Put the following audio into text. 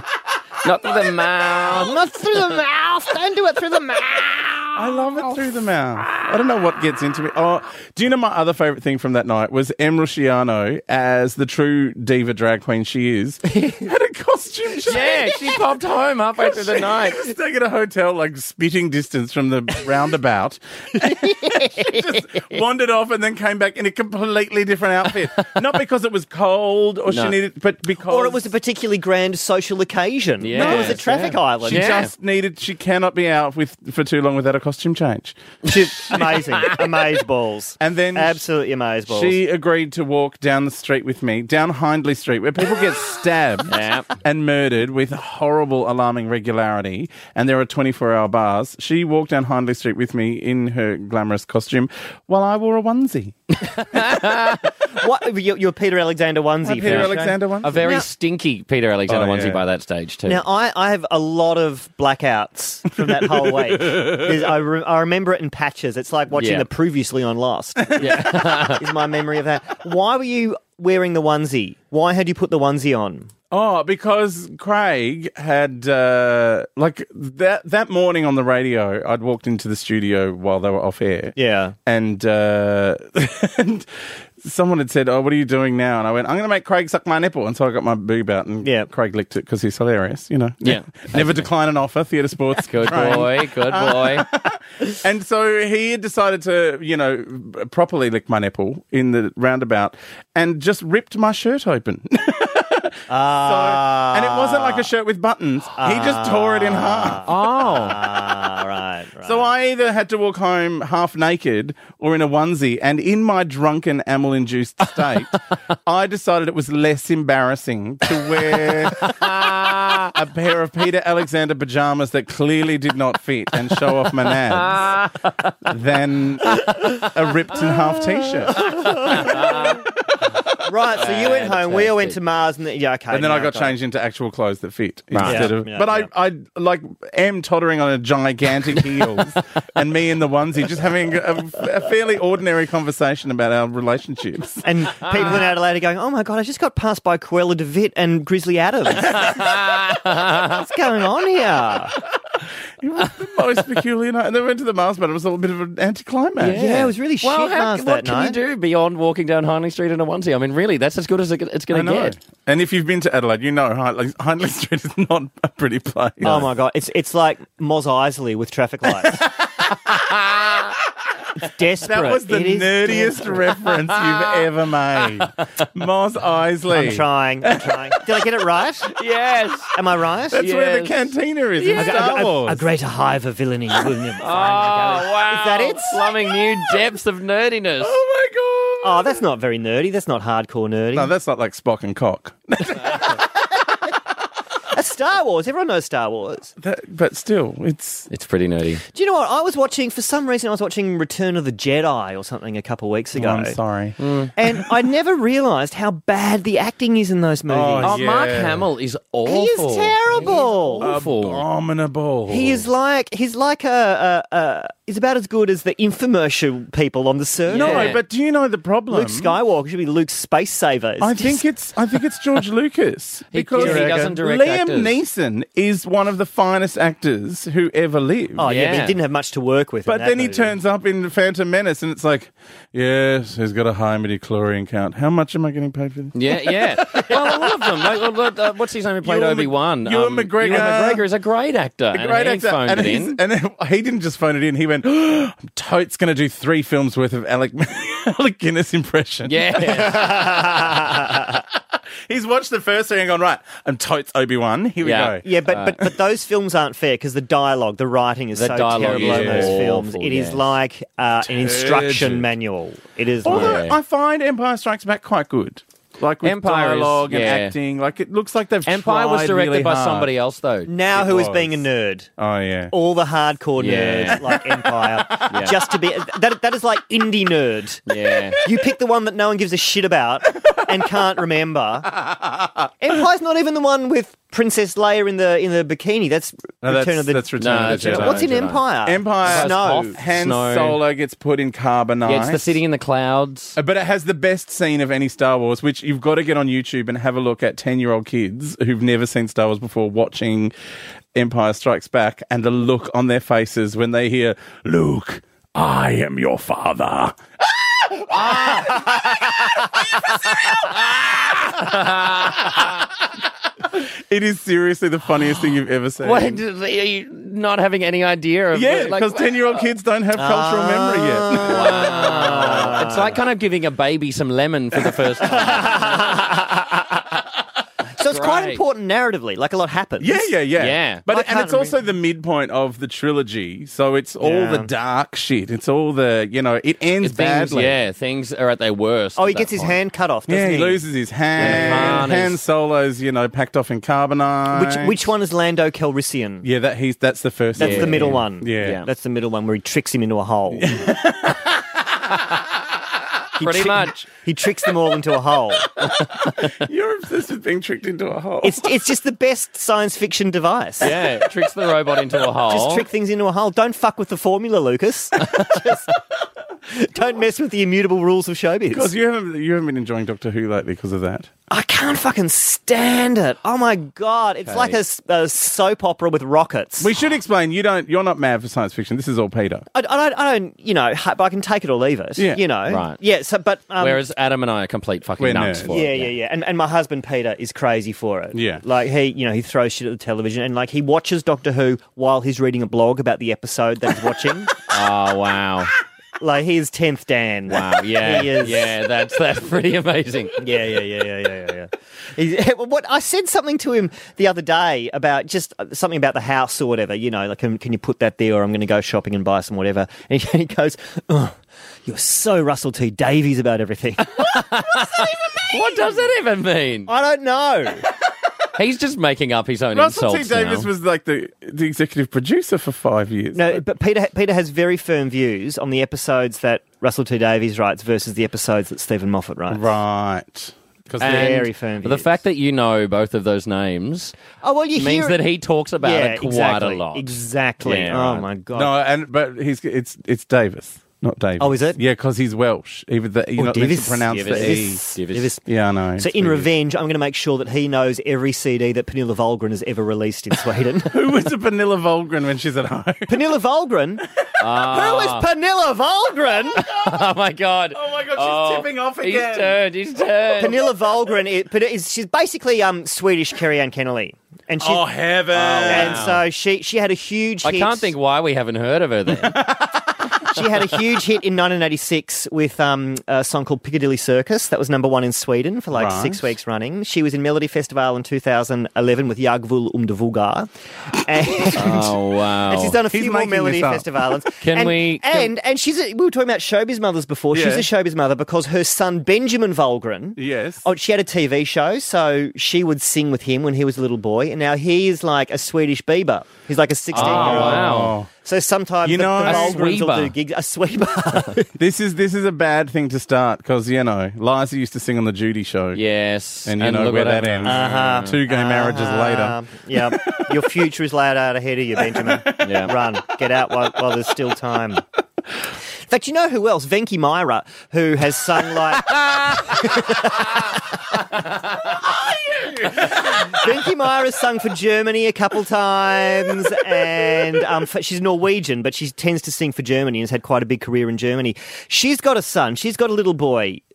the mouth. Not through the mouth. Don't do it through the mouth. I love it through the mouth. I don't know what gets into me. Oh, do you know my other favorite thing from that night was Em Rusciano as the true diva drag queen she is had a costume show. Yeah, she popped home halfway through the night. She was staying at a hotel like spitting distance from the roundabout. she just wandered off and then came back in a completely different outfit. Not because it was cold or No. she needed, but because Or it was a particularly grand social occasion. Yes, it was a traffic yeah. island. She Yeah. just needed. She cannot be out with for too long without a costume change. She, amazing, amazing balls, And then absolutely amazing balls. she agreed to walk down the street with me, down Hindley Street, where people get stabbed Yeah. and murdered with horrible, alarming regularity. And there are twenty-four hour bars. She walked down Hindley Street with me in her glamorous costume, while I wore a onesie, what your, your Peter Alexander onesie? a Peter for- Alexander onesie. A very Now- stinky Peter Alexander Oh, onesie yeah. by that stage too. Now I, I have a lot of blackouts from that whole week. There's- I, re- I remember it in patches. It's like watching Yeah. the previously on Lost. yeah. is my memory of that. Why were you wearing the onesie? Why had you put the onesie on? Oh, because Craig had uh, like that that morning on the radio. I'd walked into the studio while they were off air. Yeah. and uh, and someone had said, "Oh, what are you doing now?" And I went, "I'm going to make Craig suck my nipple." And so I got my boob out, and Yeah. Craig licked it because he's hilarious, you know. Yeah. never decline an offer. Theatre sports, Good Craig. boy. Good Uh, boy. And so he had decided to, you know, properly lick my nipple in the roundabout, and just ripped my shirt open. So- and it wasn't Ah. like a shirt with buttons. he just tore it in half. Oh. Ah, right, right. So I either had to walk home half naked or in a onesie. And in my drunken, amyl induced state, I decided it was less embarrassing to wear a pair of Peter Alexander pajamas that clearly did not fit and show off my nads than a ripped in half t shirt. right. So you went home. We all went to Mars, and then, yeah, okay. And then I now got I've changed into actual clothes that fit instead Yeah, of. yeah, but yeah. I, I like am tottering on a gigantic heels, and me in the onesie, just having a, a fairly ordinary conversation about our relationships. And people in Adelaide are going, oh my God, I just got passed by Cruella DeVitt and Grizzly Adams. What's going on here? It was the most peculiar night. And then went to the Mars, but it was a little bit of an anticlimax. Yeah, it was really Well, shit how- last that what can night. you do beyond walking down Hindley Street in a onesie? I mean, really, that's as good as it- it's I going to know. get. And if you've been to Adelaide, you know Hindley, Hindley Street is not a pretty place. Oh my god, it's it's like Moz Isley with traffic lights. it's desperate. That was the It is nerdiest desperate. reference you've ever made. Moz Isley. I'm trying. I'm trying. Did I get it right? Yes. Am I right? That's where the Yes. cantina is in A, Star a- a- Wars. a greater hive of villainy will never find you. Oh, wow. that it? Plumbing new depths of nerdiness. oh my god. Oh, that's not very nerdy. That's not hardcore nerdy. No, that's not like Spock and Cock. that's Star Wars. Everyone knows Star Wars. That- but still, it's It's pretty nerdy. Do you know what? I was watching, for some reason, I was watching Return of the Jedi or something a couple weeks ago. I'm sorry. And I never realised how bad the acting is in those movies. Oh, yeah. Mark Hamill is awful. he is terrible. Awful. Abominable. He is like he's like a, a, a he's about as good as the infomercial people on the circuit. No, Yeah. but do you know the problem? Luke Skywalker should be Luke Space Saver. It's I just- think it's I think it's George Lucas He- because he doesn't direct Liam actors. Neeson is one of the finest actors who ever lived. oh yeah, but Yeah. he didn't have much to work with. in But that then he movie. turns up in Phantom Menace, and it's like, yes, he's got a high midichlorian count. How much am I getting paid for this? Yeah, yeah. well, a lot of them. Like, well, but, uh, what's his name? Who played Ewan Mc- Obi Wan? Ewan McGregor. Ewan McGregor is a great actor. and Great he actor, phoned and, it he's- in. and then he didn't just phone it in. He went, "I'm totes going to do three films worth of Alec, Alec Guinness impression." Yeah, he's watched the first three and gone, "Right, I'm totes Obi Wan." Here Yeah. we go. Yeah, but, but but those films aren't fair because the dialogue, the writing is Uh, The so dialogue terrible is in those awful, films. It is yes. like uh, an Turgid. instruction manual. It is like Although Yeah. I find Empire Strikes Back quite good. Like with Empire is- dialogue and yeah. acting, like it looks like they've Empire was tried directed really by hard. somebody else though. now It who is was. being a nerd? Oh yeah, All the hardcore Yeah. nerds like Empire, just to be that, that is like indie nerd. Yeah. You pick the one that no one gives a shit about and can't remember. Empire's not even the one with Princess Leia in the in the bikini. That's No, Return that's, of the. that's Return No, of the that's Jedi. What's in Jedi. Empire? Empire Snow. Hoth. Han Snow. Solo gets put in carbonite. Yeah, it's the sitting in the clouds. Uh, But it has the best scene of any Star Wars, which you've got to get on YouTube and have a look at 10 year old kids who've never seen Star Wars before watching Empire Strikes Back and the look on their faces when they hear, Luke, I am your father. it is seriously the funniest thing you've ever seen. What, are you not having any idea of? yeah, like- because 10 year old kids don't have cultural memory yet. Wow. it's like kind of giving a baby some lemon for the first time. So it's quite Great. important narratively. Like a lot happens. Yeah, yeah, yeah. Yeah. But I and can't it's also the midpoint of the trilogy, so it's all Yeah. the dark shit. It's all the you know, it ends things, badly. yeah, things are at their worst. Oh, at he that gets his point. hand cut off. Doesn't Yeah, he he loses his hand. Yeah, hand his harness. solos, you know, packed off in carbonite. Which which one is Lando Calrissian? Yeah, that he's that's the first. That's one. the middle one. Yeah. Yeah. That's the middle one where he tricks him into a hole. Pretty much. he tricks them all into a hole. You're obsessed with being tricked into a hole. It's it's just the best science fiction device. Yeah, tricks the robot into a hole. Just trick things into a hole. Don't fuck with the formula, Lucas. Just- don't mess with the immutable rules of because showbiz. you haven't you haven't been enjoying Doctor Who lately because of that. I can't fucking stand it. Oh my god, it's like a, s- a soap opera with rockets. We should explain. You don't. You're not mad for science fiction. This is all Peter. I, I don't, I don't, you know, ha- but I can take it or leave it. Yeah. you know, Right. Yeah, so but um, Whereas Adam and I are complete fucking We're nuts nerds. for Yeah, it. yeah, yeah. And and my husband Peter is crazy for it. Yeah. Like he, you know, he throws shit at the television and like he watches Doctor Who while he's reading a blog about the episode that he's watching. Oh wow. like he is tenth Dan. Wow, yeah, He is- yeah, that's that's pretty amazing. Yeah, yeah, yeah, yeah, yeah, yeah. yeah. He- what I said something to him the other day about just uh, something about the house or whatever. You know, like can, can you put that there, or I'm going to go shopping and buy some whatever. And he, he goes, oh, "You're so Russell T Davies about everything." What does that even mean? I don't know. He's just making up his own Russell T insults. Davis now. was like the the executive producer for five years. No, but Peter Peter has very firm views on the episodes that Russell T Davies writes versus the episodes that Stephen Moffat writes. right. Because And very firm The views. fact that you know both of those names Oh well, you hear means that he talks about yeah, it quite exactly, a lot. Exactly. Yeah, oh right. my god. No, and but he's it's it's Davis, not Davis. Oh, is it? Yeah, because he's Welsh. Even the you're Oh, not meant Davis. to pronounce the e. Davis. Davis. Davies. Yeah, I know. So It's in weird. revenge, I'm going to make sure that he knows every CD that Pernilla Volgren has ever released in Sweden. who was a Vanilla Volgren when she's at home? Pernilla Volgren. Who is Pernilla Volgren? Ah. Oh my god! Oh my God, she's tipping off again. He's turned. He's turned. Pernilla Volgren is, Pern- is she's basically um Swedish Kerry Ann Kennelly, and Oh, she's heaven! and so she she had a huge. I hit. can't think why we haven't heard of her then. She had a huge hit in 1986 with um, a song called Piccadilly Circus. That was number one in Sweden for like Right. six weeks running. She was in Melody Festival in 2011 with Jagvul um de Vulgar. And, Oh wow! and she's done a few more making Melody this up. Festivals. Can and, we- can- And and she's a, we were talking about showbiz mothers before. She's Yeah. a showbiz mother because her son Benjamin Volgren. Yes. Oh, she had a TV show, so she would sing with him when he was a little boy, and now he is like a Swedish Bieber. He's like a sixteen-year-old. Oh. Oh, wow. So sometimes You the, know, the a Vulgrans will sweeper. do gigs. A sweeper. This is this is a bad thing to start because you know Liza used to sing on the Judy Show. Yes, and you know look where what that happened. ends. Uh-huh. Two gay marriages later. Um, yeah, your future is laid out ahead of you, Benjamin. Yeah. Run, get out while, while there's still time. In fact, you know who else? Venki Myra, who has sung like. Venki Myra's sung for Germany a couple times, and um, f- she's Norwegian, but she tends to sing for Germany and has had quite a big career in Germany. She's got a son. She's got a little boy.